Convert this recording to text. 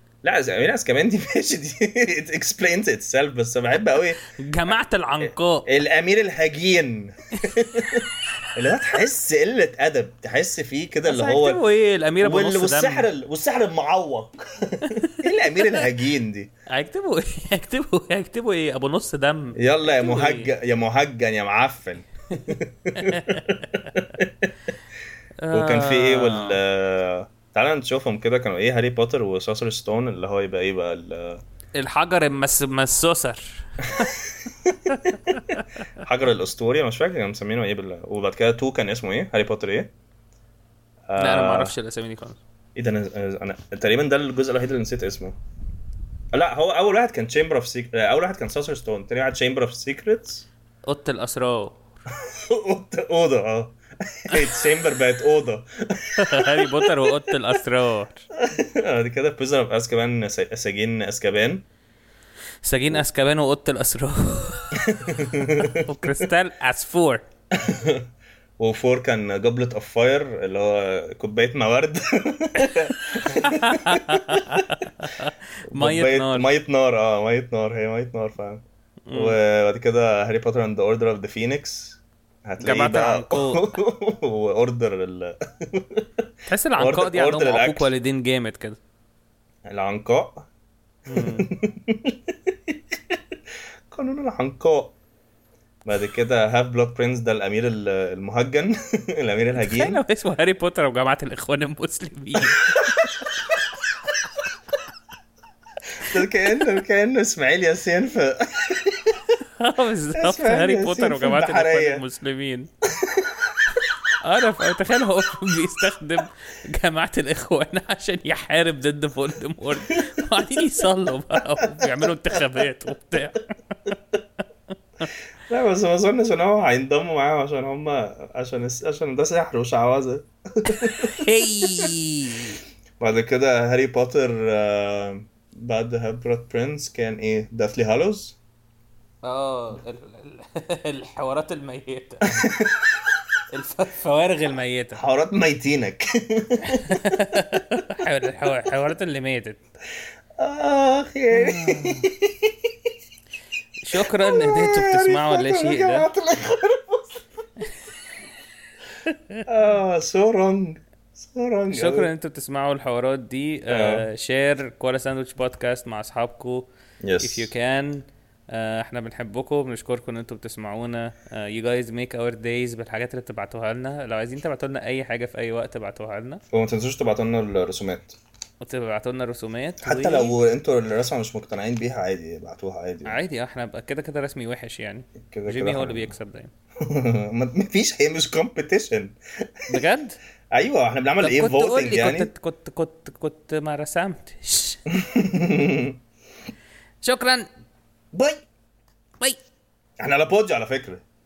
لا ز- امير كمان دي ماشي دي it explains itself بس بحب قوي جماعة العنقاء الامير الهجين اللي هو تحس قله ادب تحس فيه كده اللي هو هيكتبوا ايه الأميرة وال- بنص والسحر دم ال- والسحر المعوق ايه الامير الهجين دي هيكتبوا ايه هيكتبوا هيكتبوا ايه أبو نص دم يلا يا بتقول إيه؟ مهجن يا مهجن يا معفن وكان في آه. ايه وال تعالى نشوفهم كده كانوا ايه هاري بوتر إيه وساسر ستون اللي هو يبقى ايه بقى ال- الحجر المس... مسوسر حجر الاسطوري أنا مش فاكر كانوا مسمينه ايه بال... وبعد كده 2 كان اسمه ايه هاري بوتر ايه لا انا ما آه، اعرفش الاسامي دي خالص ايه ده انا انا تقريبا ده الجزء الوحيد اللي نسيت اسمه لا هو اول واحد كان تشامبر اوف سيك... اول آه، واحد كان ساسر ستون تاني واحد تشامبر اوف سيكريتس اوضه الاسرار اوضه اه تشامبر بقت اوضه هاري بوتر واوضه الاسرار بعد كده بيزر اوف اسكابان س- سجين اسكابان سجين اسكابان واوضه الاسرار وكريستال عصفور وفور كان جبلة اوف فاير اللي هو كوبايه موارد ميه كوباية- نار ميه نار اه ميه نار هي ميه نار فعلا وبعد كده هاري بوتر اند اوردر اوف ذا فينيكس هتلاقيه جماعة بقى العنقود. واوردر ال... تحس العنقاء أوردر- دي أوردر عندهم عقوق الأكل. والدين جامد كده العنقاء قانون العنقاء بعد كده هاف بلاد برنس ده الامير ال- المهجن الامير كان لو الهجين اسمه هاري بوتر وجماعه الاخوان المسلمين ده كانه كانه اسماعيل ياسين في اه بالظبط اسمع هاري ياسين بوتر في وجماعه الاخوان البحرية. المسلمين انا ف- تخيل هو بيستخدم جماعه الاخوان عشان يحارب ضد فولدمورت وبعدين يصلوا بقى وبيعملوا انتخابات وبتاع لا بس ما اظنش ان هو هينضموا معاهم عشان هم عشان عشان ده سحر وشعوذه هي بعد كده هاري بوتر آه، بعد هابرت برنس كان ايه دافلي هالوز اه الحوارات الميته الفوارغ الميته حوارات ميتينك الحوارات اللي ماتت اخ آه. يا شكرا ان انتوا بتسمعوا ولا شيء ده اه سورونج سورونج شكرا ان انتوا بتسمعوا الحوارات دي آه شير كولا ساندويتش بودكاست مع اصحابكم اف يو يس كان احنا آه، بنحبكم بنشكركم ان انتوا بتسمعونا آه، يو جايز ميك اور دايز بالحاجات اللي بتبعتوها لنا لو عايزين تبعتوا لنا اي حاجه في اي وقت ابعتوها لنا وما تنسوش تبعتوا لنا الرسومات وتبعتوا لنا رسومات حتى و- لو انتوا الرسمه مش مقتنعين بيها عادي ابعتوها عادي طيب. عادي آه، احنا بقى كده كده رسمي وحش يعني كده جيمي هو اللي بيكسب بيكسب دايما مفيش هي مش كومبيتيشن بجد ايوه احنا بنعمل طب ايه كنت قول فوتنج لي يعني كنت كنت كنت كنت ما رسمتش شكرا باي باي احنا على بودج على فكره